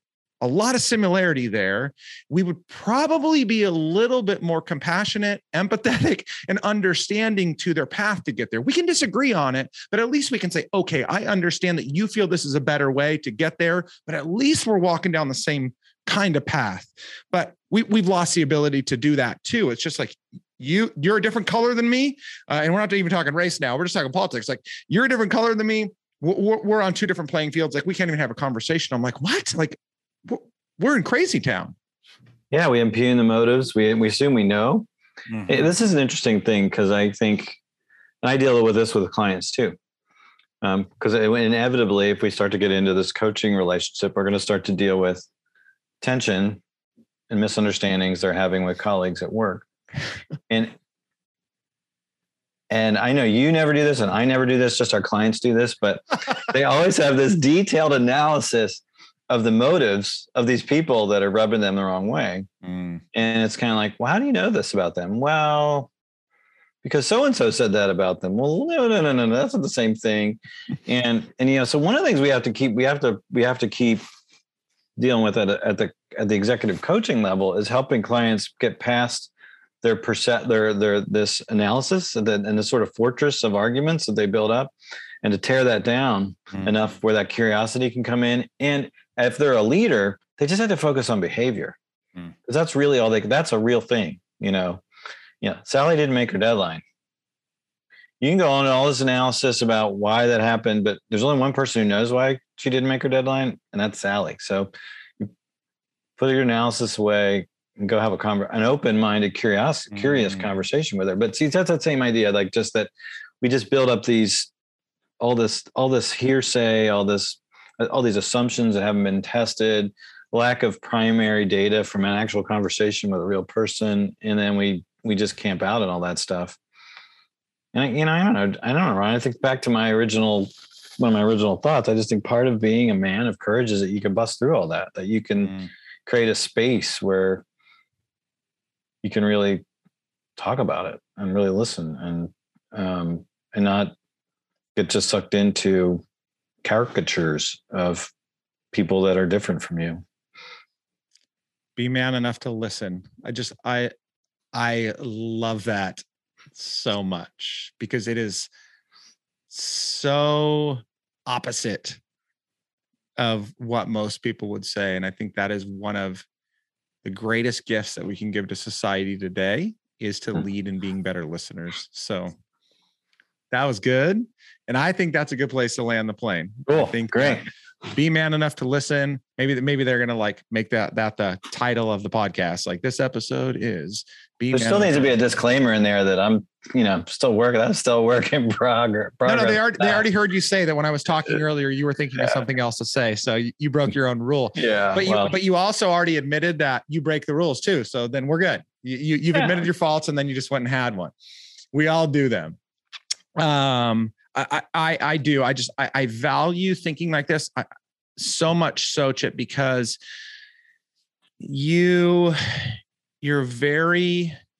a lot of similarity there. We would probably be a little bit more compassionate, empathetic, and understanding to their path to get there. We can disagree on it, but at least we can say, okay, I understand that you feel this is a better way to get there, but at least we're walking down the same kind of path. But we, we've lost the ability to do that too. It's just like, you you're a different color than me uh, and we're not even talking race now we're just talking politics like you're a different color than me we're, we're on two different playing fields like we can't even have a conversation i'm like what like we're in crazy town. Yeah, we impugn the motives. We we assume we know. Mm-hmm. This is an interesting thing because I think I deal with this with clients too. Because um, inevitably, if we start to get into this coaching relationship, we're going to start to deal with tension and misunderstandings they're having with colleagues at work. and and I know you never do this, and I never do this. Just our clients do this, but they always have this detailed analysis of the motives of these people that are rubbing them the wrong way. Mm. And it's kind of like, well, how do you know this about them? Well, because so and so said that about them. Well, no, no, no, no, no, that's not the same thing. And and you know, so one of the things we have to keep, we have to, we have to keep dealing with at, at the at the executive coaching level is helping clients get past their percent their their this analysis and, the, and this sort of fortress of arguments that they build up and to tear that down mm. enough where that curiosity can come in and if they're a leader, they just have to focus on behavior because mm. that's really all they. That's a real thing, you know. Yeah, Sally didn't make her deadline. You can go on all this analysis about why that happened, but there's only one person who knows why she didn't make her deadline, and that's Sally. So you put your analysis away and go have a conver- an open-minded, curious, mm. curious conversation with her. But see, that's that same idea, like just that we just build up these all this all this hearsay, all this all these assumptions that haven't been tested, lack of primary data from an actual conversation with a real person, and then we we just camp out and all that stuff. And you know, I don't know. I don't know, Ryan. I think back to my original one of my original thoughts. I just think part of being a man of courage is that you can bust through all that, that you can mm. create a space where you can really talk about it and really listen and um, and not get just sucked into caricatures of people that are different from you. Be man enough to listen. I just I I love that so much because it is so opposite of what most people would say. And I think that is one of the greatest gifts that we can give to society today is to hmm. lead in being better listeners. So that was good. And I think that's a good place to land the plane. Cool. I think uh, great. Be man enough to listen. Maybe maybe they're gonna like make that that the title of the podcast. Like this episode is be. There still needs to be a disclaimer in there that I'm you know still working. That's still work in progress. No, no, they already they already heard you say that when I was talking uh, earlier. You were thinking yeah. of something else to say, so you, you broke your own rule. Yeah, but you well. but you also already admitted that you break the rules too. So then we're good. You, you you've yeah. admitted your faults, and then you just went and had one. We all do them. Um, I, I, I do. I just, I, I value thinking like this I, so much so, Chip, because you, you're very